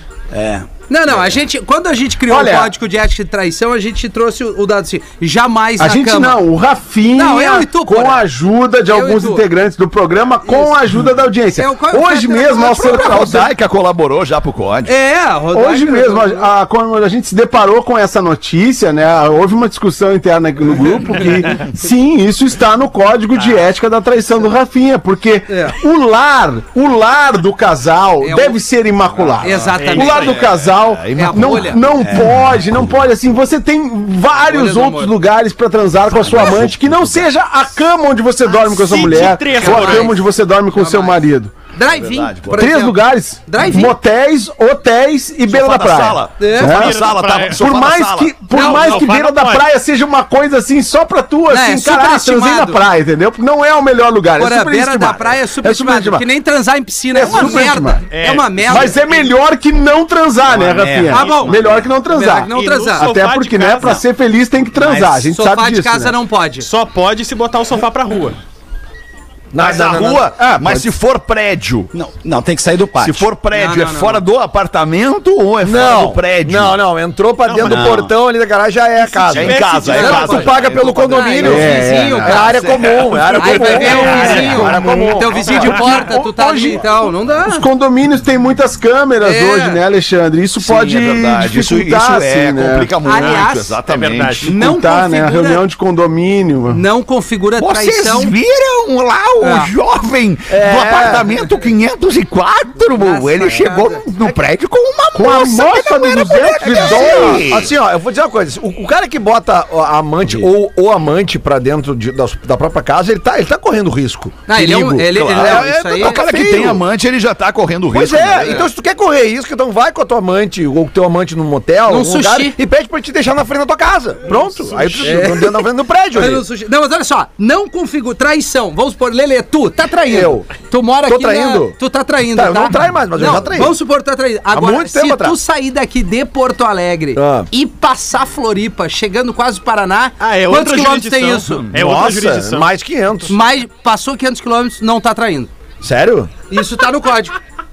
É. Não, não, a gente. Quando a gente criou o código de ética de traição, a gente trouxe o o dado assim: jamais A na gente cama. não, o Rafinha, Não, eu e tu, com porra. É a ajuda de Eu alguns e tu. integrantes do programa, com a ajuda da audiência. Eu- É qual- Hoje qual- mesmo, qual- ao ser, A ao ser Rodaica colaborou já pro código. É, a Rodaica- Hoje mesmo, a, a- quando a gente se deparou com essa notícia, né? Houve uma discussão interna aqui no grupo que sim, isso está no código de ética da traição do Rafinha, porque Ah. É. o lar, o lar do casal É deve o- ser imaculado. Exatamente. O lar do casal É, é não, imaculado. não pode, não É. pode. Assim, você tem vários Olha, meu outros amor. lugares pra transar com a sua amante que não seja a cama onde você dorme com a sua mulher 23 ou a lugares. cama onde você dorme com o seu Jamais. marido. Drive-in. por Três exemplo. lugares: Drive-in. motéis, hotéis e beira da praia. sala. É. Sofá É. da sala, Praia. tá? Sofá Por da mais sala. que, por Não, mais não, que vai beira na da praia. praia seja uma coisa assim só pra tu, assim, é cara, ah, transei na superestimado. praia, entendeu? Não é o melhor lugar, é Agora, a beira da superestimado. praia é superestimado. superestimado. que nem transar em piscina. É É, uma superestimado. merda. É. É. uma merda. Mas é melhor que não transar, né, Rafinha? Ah, bom. Melhor que não transar. Melhor que não E transar. no Até Sofá de porque, né, casa, pra não. ser feliz tem que transar, a gente Sofá sabe de disso, casa né? não pode. Só pode se botar o sofá pra rua. Mas na rua, mas se for prédio. Não, não, tem que sair do Se pátio. for prédio, Não, não, é não, fora do apartamento ou é fora do prédio? Não, não. Entrou pra dentro do mas- portão ali da garagem, já é casa. É em casa, é em Não, casa. tu paga pelo condomínio. Ah, É, é o vizinho, é cara. área comum, é área Aí vai comum. ver o vizinho. Área comum. Teu vizinho de porta, tu tá ali e tal. Não dá. Os condomínios têm muitas câmeras É. hoje, né, Alexandre? Isso Sim, pode é verdade. Isso, isso dificultar, é, assim, né? complica muito, Aliás, exatamente. é verdade. Não Dificultar, né? A configura- reunião de condomínio. Não configura Vocês traição. viram lá o É. jovem do apartamento 504? Nossa, é ele cara. chegou no, no prédio com uma Com a moça que não moça do era 200 mulher dólares. dele. Assim, ó, eu vou dizer uma coisa. O, o cara que bota a amante ou o amante pra dentro de- da, da própria casa, ele tá, ele tá correndo risco. Não, Ah, ele é um- Assim, Perigo, ele- ele- claro. não, isso aí o cara É, que feio. tem amante, ele já tá correndo Pois risco. é, né? então se tu quer correr risco, então vai com a tua amante ou com o teu amante num motel, Num num lugar, sushi. e pede pra ele te deixar na frente da tua casa. Pronto. Aí tu É. tu anda na frente do prédio. Mas ali. não, sushi- não, mas olha só, não configura. Traição. Vamos supor, Lelê, tu tá traindo. Eu. Tu mora Tô aqui. na- traindo? tu tá traindo. Tá, Tá, eu não traio mais, mas eu já traí. Vamos supor que tu tá traindo. Agora, muito se tempo tu atrás. sair daqui de Porto Alegre Ah. e passar Floripa, chegando quase Paraná, Ah, é quantos outra quilômetros jurisdição. tem isso? É outra Nossa, jurisdição. mais 500. Mas passou 500 quilômetros, não tá traindo. Sério? Isso tá no código.